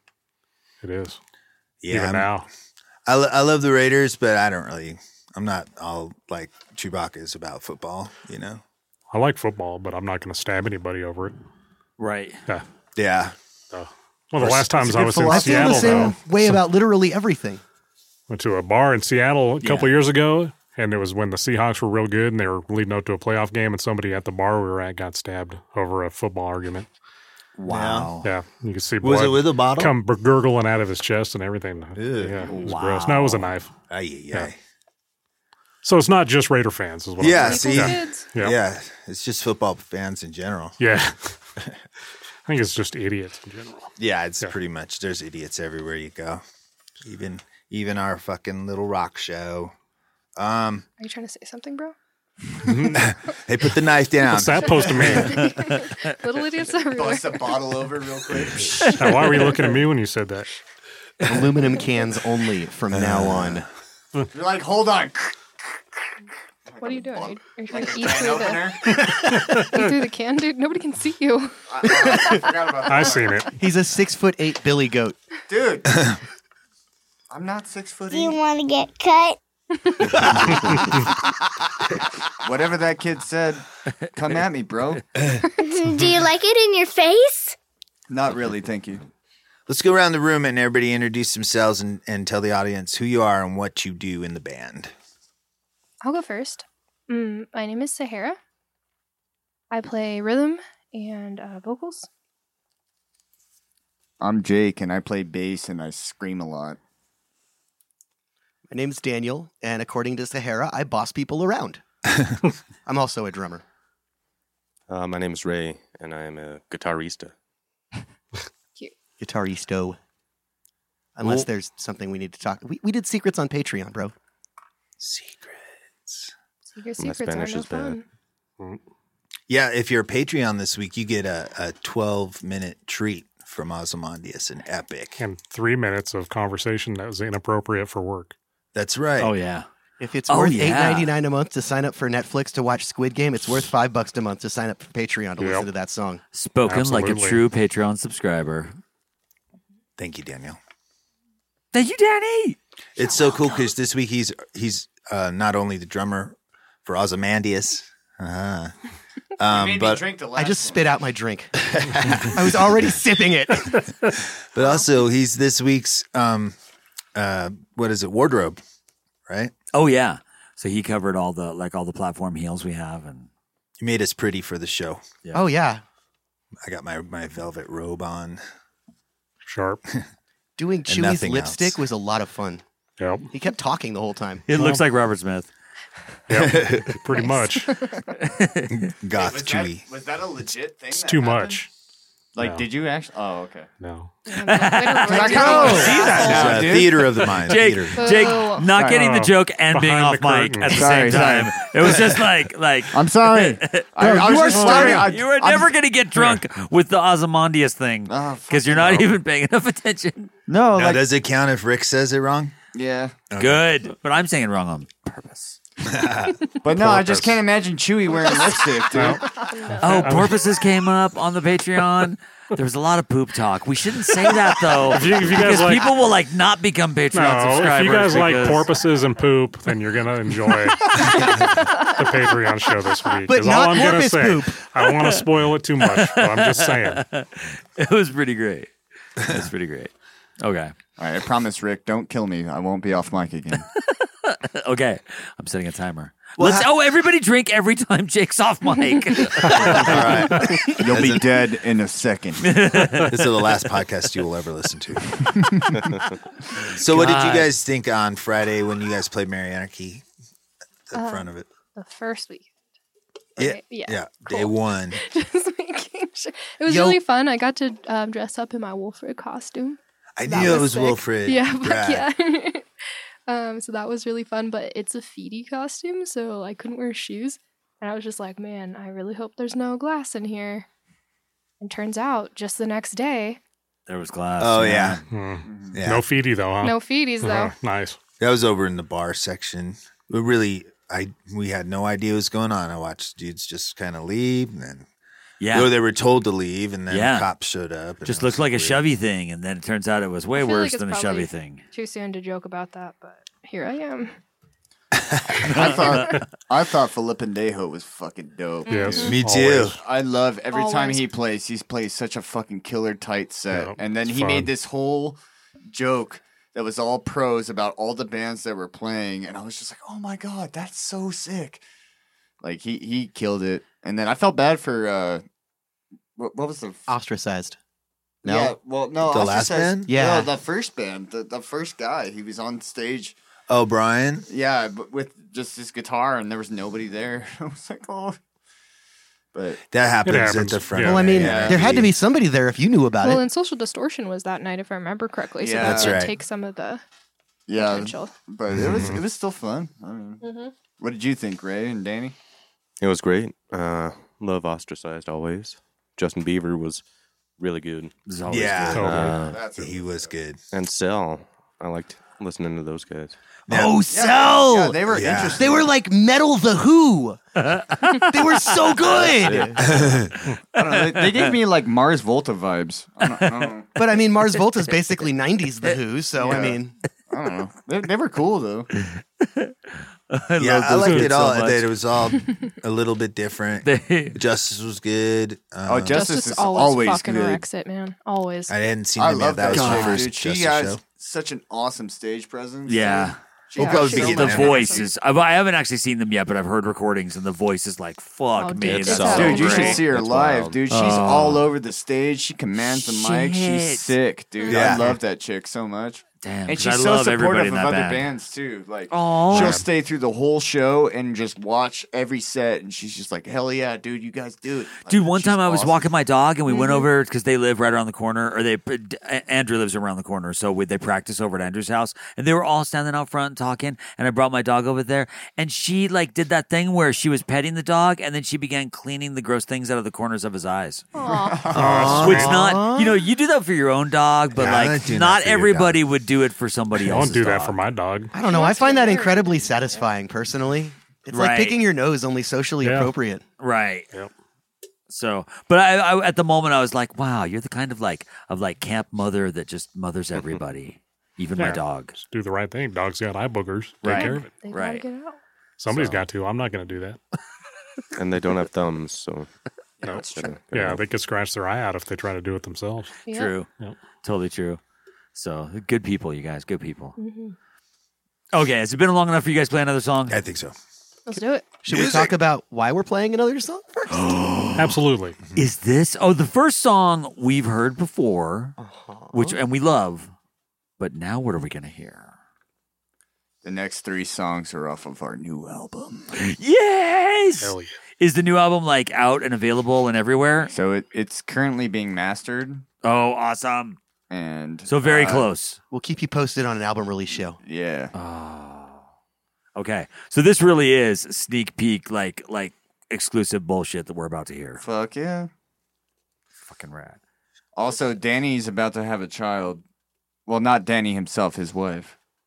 It is. Yeah, Even I'm- now. I, lo- I love the Raiders, but I don't really. I'm not all like Chewbacca is about football, you know. I like football, but I'm not going to stab anybody over it. Right. Yeah. Yeah, Well, the last times I was in I feel the Seattle, same though, way about literally everything. went to a bar in Seattle a couple Yeah. years ago, and it was when the Seahawks were real good and they were leading up to a playoff game, and somebody at the bar we were at got stabbed over a football argument. Wow. Yeah, you could see blood Was it with a bottle? come bur- gurgling out of his chest and everything. Ew. Yeah, it was Wow. gross. No, it was a knife. Ay, yeah. So it's not just Raider fans, is what. I'm Yeah, saying. see, Cool yeah. kids. yeah, it's just football fans in general. Yeah. I think it's just idiots in general. Yeah, it's pretty much there's idiots everywhere you go, even even our fucking little rock show. Um, Are you trying to say something, bro? they put the knife down. What's that supposed to mean? Little idiots everywhere. a bottle over real quick. Now, why were you looking at me when you said that? Aluminum cans only from now Uh. on. You're like, hold on. What are you doing? Are you, are you trying to eat through, the, eat through the can, dude? Nobody can see you. I forgot about I seen it. He's a six foot eight Billy goat. Dude. I'm not six foot You want to get cut? Whatever that kid said, come at me, bro. Do you like it in your face? Not really, thank you. Let's go around the room and everybody introduce themselves and, and tell the audience who you are and what you do in the band. I'll go first. Mm, my name is Sahara. I play rhythm and uh, vocals. I'm Jake, and I play bass, and I scream a lot. My name's Daniel, and according to Sahara, I boss people around. I'm also a drummer. Uh, my name is Ray, and I am a guitarista. Guitaristo. Unless Well- there's something we need to talk. We, we did secrets on Patreon, bro. Secrets. Your secrets are no fun. Yeah, if you're a Patreon this week, you get a, a 12 minute treat from Ozymandias and Epic. And three minutes of conversation that was inappropriate for work. That's right. Oh, yeah. If it's Oh, worth yeah. eight ninety nine a month to sign up for Netflix to watch Squid Game, it's worth five bucks a month to sign up for Patreon to Yep. listen to that song. Spoken like a true Patreon subscriber. Thank you, Daniel. Thank you, Danny. It's so cool because this week he's he's uh, not only the drummer for Ozymandias, uh-huh. um, but I just spit out my drink. I was already sipping it. but also he's this week's um, uh, what is it wardrobe, right? Oh yeah. So he covered all the like all the platform heels we have, and you made us pretty for the show. Oh yeah, I got my my velvet robe on. Sharp. doing And Chewie's nothing lipstick else. was a lot of fun. Yep. He kept talking the whole time. it looks like Robert Smith. Yep. Pretty Nice. much. Goth Wait, was that- Chewy. Was that a legit thing? It's too much. Like, No. did you actually? Oh, okay. No. I kind of see that now, It's a dude. theater of the mind. Jake, theater. Jake, Oh. not getting the Oh, joke and being off behind the mic curtain. at the Sorry, same sorry. time. It was just like like I'm sorry. I- I was just wondering- I- you were I'm- never going to get drunk with the Ozymandias thing Oh, because you're not no. even paying enough attention. No, Oh, like- does it count if Rick says it wrong? Yeah. Good, but I'm saying it wrong on purpose. But no, I just can't imagine Chewy wearing lipstick, dude. Oh, porpoises came up on the Patreon. There was a lot of poop talk. We shouldn't say that though, If you- if you guys because like- people will like not become Patreon No, subscribers. if you guys like because- porpoises and poop, then you're gonna enjoy the Patreon show this week. But is all not I'm gonna porpoise say. poop. I don't want to spoil it too much, but I'm just saying. it was pretty great. That's pretty great. Okay. All right, I promise, Rick. Don't kill me. I won't be off mic again. Okay, I'm setting a timer. Well, Let's. how- oh, everybody drink every time Jake's off mic. You'll be dead in a second. this is the last podcast you will ever listen to. So, what did you God. guys think on Friday when you guys played Mary Anarchy? The Uh, front of it. The first week. Yeah. yeah, Yeah. Day one. Just making sure. It was Yo. really fun. I got to um, dress up in my Wilfred costume. I That knew it was sick. Wilfred. Yeah, Brad. fuck yeah. um, so that was really fun, but it's a feety costume, so I couldn't wear shoes. And I was just like, man, I really hope there's no glass in here. And turns out, just the next day, there was glass. Oh, yeah. Mm-hmm. Yeah. No feedy though, Oh. huh? no feeties though. nice. That was over in the bar section. We really, I we had no idea what was going on. I watched dudes just kind of leave, and then Yeah. or they were told to leave, and then Yeah. cops showed up. and Just it was looked like a weird. Chevy thing, and then it turns out it was way I feel like worse it's than a probably Chevy thing. Too soon to joke about that, but here I am. I thought I thought Filippendejo was fucking dope. Yes, dude. Me too. I love every time Always. he plays. He plays such a fucking killer tight set, Yep, and then it's he fun. made this whole joke that was all prose about all the bands that were playing, and I was just like, oh my god, that's so sick. Like he he killed it, and then I felt bad for uh, what, what was the Ostracized. No. yeah, well, no, The I last just says- band? Yeah. no, the first band, the, the first guy. He was on stage. Oh, Brian. Yeah, but with just his guitar, and there was nobody there. I was like, oh. But That happens, It at happens. the front. Well, I of mean, Mary there had to Anarchy. be somebody there if you knew about well, it. and social distortion was that night, if I remember correctly. So Yeah. that That's did right. take some of the yeah, potential. but it was it was still fun. I mean, what did you think, Ray and Danny? It was great. Uh, love ostracized always. Justin Bieber was really good. always Yeah. good. Totally. Uh, That's He was good. And Cell, I liked listening to those guys. Oh, Cell! yeah, they were Yeah. They were like metal the Who. they were so good. I don't know, they, they gave me like Mars Volta vibes. I don't, I don't know. But I mean, Mars Volta is basically '90s the Who, so I Yeah. mean, I don't know. They, they were cool though. I yeah, love I those liked kids it so all. much. that it was all a little bit different. Justice was good. Uh, Oh, Justice Justice is Always, fucking wrecks it, man. Always. I hadn't seen I him yet. love That was my chick, first dude. She Justice has show. such an awesome stage presence. Yeah. dude. We'll probably be the getting them. voices. I, I haven't actually seen them yet, but I've heard recordings, and the voice is like, "Fuck me, dude, that's so dude, you should great. see her That's live, wild. dude. She's Oh. all over the stage. She commands the mic. Shit. She's sick, dude. Yeah. I love that chick so much. Damn, and 'cause I she's so love everybody supportive of in that other band. bands too. Like, Aw. she'll Yeah. stay through the whole show and just watch every set, and she's just like, "Hell yeah, dude! You guys do it." Dude, one time I was awesome. walking my dog and we went Mm-hmm. Mhm. over because they live right around the corner, or they uh, A- Andrew lives around the corner, so we, they practice over at Andrew's house, and they were all standing out front talking, and I brought my dog over there, and she like did that thing where she was petting the dog, and then she began cleaning the gross things out of the corners of his eyes, which not you know you do that for your own dog, but Yeah, I like do that not for your everybody would do it for somebody I else. won't do that for my dog. I don't know. I find that incredibly satisfying personally. It's Right. like picking your nose, only socially appropriate. Right. Yep. So, but I, I at the moment I was like, wow, you're the kind of like of like camp mother that just mothers everybody, even my Yeah. dog. Just do the right thing. Dog's got eye boogers. Take Right. care of it. They gotta Right. get out. Somebody's So- got to. I'm not going to do that. and they don't have thumbs, so No. that's true. Yeah, they could scratch their eye out if they try to do it themselves. Yeah. True. Yep. Totally true. So, good people, you guys. Good people. Mhm. Okay, has it been long enough for you guys to play another song? I think so. Let's do it. Should we talk about why we're playing another song? Absolutely. Is this? Oh, the first song we've heard before, Uh-huh. which and we love, but now what are we going to hear? The next three songs are off of our new album. Yes. Hell yeah. Is the new album like out and available and everywhere? So it, it's currently being mastered, Oh, awesome. and So very uh, close. We'll keep you posted on an album release show. Yeah, Oh, Okay. So this really is sneak peek like like exclusive bullshit that we're about to hear. fuck yeah. Fucking rad. Also, Danny's about to have a child. Well, not Danny himself, his wife,